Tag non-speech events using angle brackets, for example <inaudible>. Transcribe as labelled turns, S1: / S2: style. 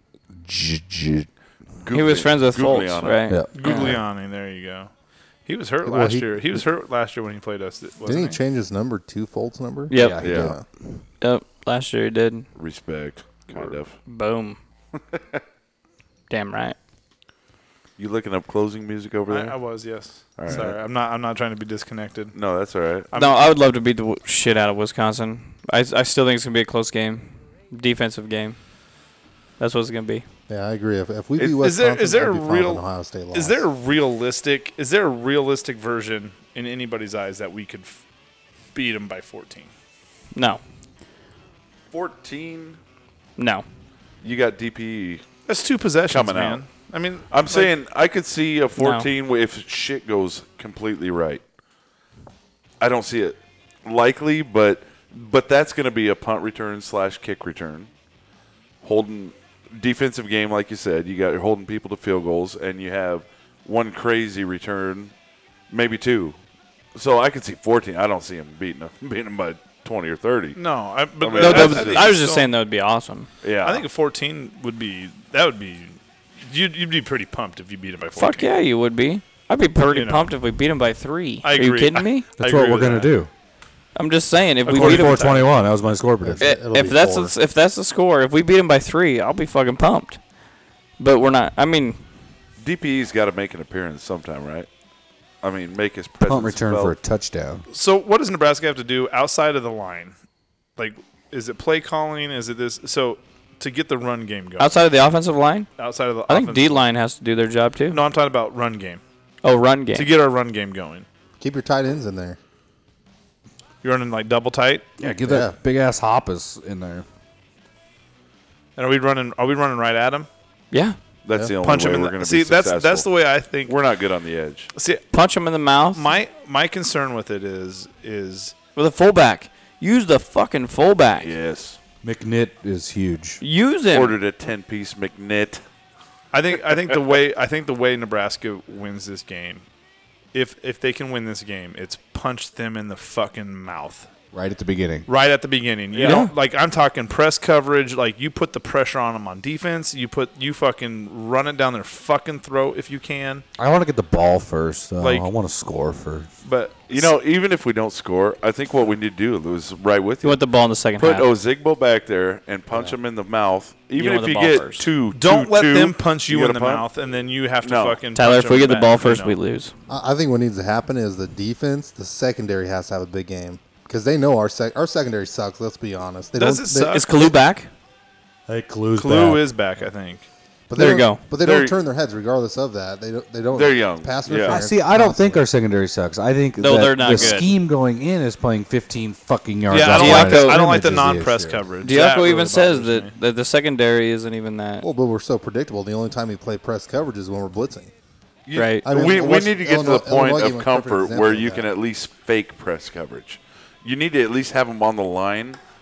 S1: he was
S2: Googly-
S1: friends with
S2: Googly
S1: Fultz,
S2: on it.
S1: right?
S3: Yeah.
S4: Gugliani. There you go. He was hurt
S5: Well,
S4: last
S5: he-
S4: year. He was hurt last year when he played us. Wasn't
S5: didn't he
S4: he?
S5: change his number to Folt's number?
S1: Yep.
S3: Yeah.
S2: Yeah,
S5: Yeah.
S1: Yep. Last year he did.
S2: respect, kind of.
S1: Boom. Damn right.
S2: You looking up closing music over
S4: I,
S2: there?
S4: I was. Yes.
S2: All right.
S4: Sorry, I'm not. I'm not trying to be disconnected.
S2: no, that's all right.
S1: no, I would love to beat the w- shit out of Wisconsin. I, I still think it's going to be a close game, defensive game. That's what it's going to be.
S5: Yeah, I agree. If, if we
S4: Is-
S5: beat
S4: is there-
S5: Wisconsin,
S4: is there
S5: I'd
S4: a
S5: be fine with
S4: real-
S5: an Ohio State loss?
S4: Is there a realistic? Is there a realistic version in anybody's eyes that we could f- beat him by 14?
S1: No.
S2: Fourteen.
S1: No.
S2: You got E. DPE.
S4: That's two possessions,
S2: Coming out.
S4: man. I mean,
S2: I'm saying I could see a 14 if shit goes completely right. I don't see it likely, but but that's going to be a punt return slash kick return, holding defensive game like you said. You got you're holding people to field goals, and you have one crazy return, maybe two. So I could see 14. I don't see him beating 'em- <laughs> beating him by 20 or 30.
S4: no. I, but
S2: mean,
S1: No,
S2: that was-
S1: that was,
S4: I think
S1: I was
S4: so.
S1: just saying that would be awesome.
S2: Yeah,
S4: I think a 14 would be that would be you'd, you'd be pretty pumped if you beat him by 14.
S1: Fuck yeah, you would be. I'd be pretty
S4: You know.
S1: pumped if we beat him by three.
S4: I
S1: Are
S4: agree.
S1: you
S4: <laughs>
S1: kidding me?
S4: I
S3: <laughs> That's
S4: agree
S3: what we're
S4: with
S3: gonna
S4: that.
S3: do.
S1: I'm just saying if we beat him,
S3: 24 21. That was my score prediction.
S1: if,
S5: It'll be
S1: that's
S5: four.
S1: the- if that's the score, if we beat him by three, I'll be fucking pumped. But we're not. I mean,
S2: DPE's got to make an appearance sometime, right? I mean, make his presence
S3: Punt return for a
S2: felt.
S3: touchdown.
S4: So what does Nebraska have to do outside of the line? Like, is it play calling? Is it this? So to get the run game going
S1: outside of the offensive line,
S4: outside of the
S1: I think
S4: offense-
S1: D line has to do their job too.
S4: No, I'm talking about run game
S1: Oh, run game.
S4: to get our run game going.
S5: Keep your tight ends in there.
S4: You're running like double tight,
S3: Yeah, give
S5: that Yeah.
S3: big ass hoppus in there.
S4: and are we running? Are we running right at him?
S1: yeah,
S2: That's the only
S4: Punch
S2: way
S4: him in
S2: we're
S4: the
S2: going to
S4: see.
S2: be
S4: That's
S2: successful.
S4: that's the way I think.
S2: We're not good on the edge.
S4: see
S1: punch him in the mouth
S4: my my concern with it is is
S1: with a fullback. Use the fucking fullback.
S2: Yes.
S3: McNitt is huge.
S1: Use him.
S2: Ordered a 10 piece McNit.
S4: I think I think the way I think the way Nebraska wins this game, if if they can win this game, it's punch them in the fucking mouth
S3: Right at the beginning.
S4: right at the beginning. You don't like I'm talking press coverage. Like you put the pressure on them on defense. You put you fucking run it down their fucking throat if you can.
S3: I want to get the ball first. Though.
S4: Like-
S3: I want to score first.
S4: But
S2: You know, even if we don't score, I think what we need to do is right with
S1: You
S2: you.
S1: want the ball in the second
S2: Put
S1: half.
S2: Ozigbo back there and punch him in the mouth. Even
S1: want
S2: if
S1: the
S2: you
S1: ball
S2: get
S1: first.
S2: two,
S4: don't
S2: two,
S4: let
S2: two,
S4: them punch you, in
S2: gotta
S4: the
S2: punt.
S4: mouth, and then you have to
S2: No.
S4: fucking
S1: Tyler,
S4: punch
S1: if we
S4: them
S1: get the
S4: back.
S1: ball first,
S4: You know.
S1: we lose.
S5: I I think what needs to happen is the defense, the secondary has to have a big game because they know our sec- our secondary sucks. Let's be honest. They
S4: Does
S5: don't,
S4: it
S5: they-
S4: suck?
S1: Is Kalu back?
S3: Hey, Clue's
S4: Clue is back, I think.
S5: But
S1: There
S5: they
S1: you
S5: don't-
S1: go.
S5: But they
S2: There-
S5: don't turn their heads regardless of that. They don't. They don't.
S2: They're young.
S5: Pass
S2: Yeah.
S3: I
S5: interference.
S3: see. I don't think our secondary sucks. I think
S1: No,
S3: that
S1: they're not
S3: the
S1: good.
S3: scheme going in is playing 15 fucking yards.
S4: Yeah, I
S3: off
S4: don't
S3: the
S4: like
S3: line of
S4: the, I don't like
S3: scrimmage
S4: the
S3: is
S4: non-press
S3: issue.
S4: coverage. That
S1: Diaco
S4: really
S1: even says
S4: bothers me.
S1: that, that the secondary isn't even that.
S5: Well, but we're so predictable. The only time we play press coverage is when we're blitzing.
S2: You-
S1: Right.
S5: I mean,
S2: we we
S5: what's-
S2: need to get to the
S5: Illinois-
S2: point
S5: Illinois gave
S2: of
S5: a perfect
S2: comfort
S5: example
S2: where
S5: of
S2: you
S5: that.
S2: can at least fake press coverage. You need to at least have them on the line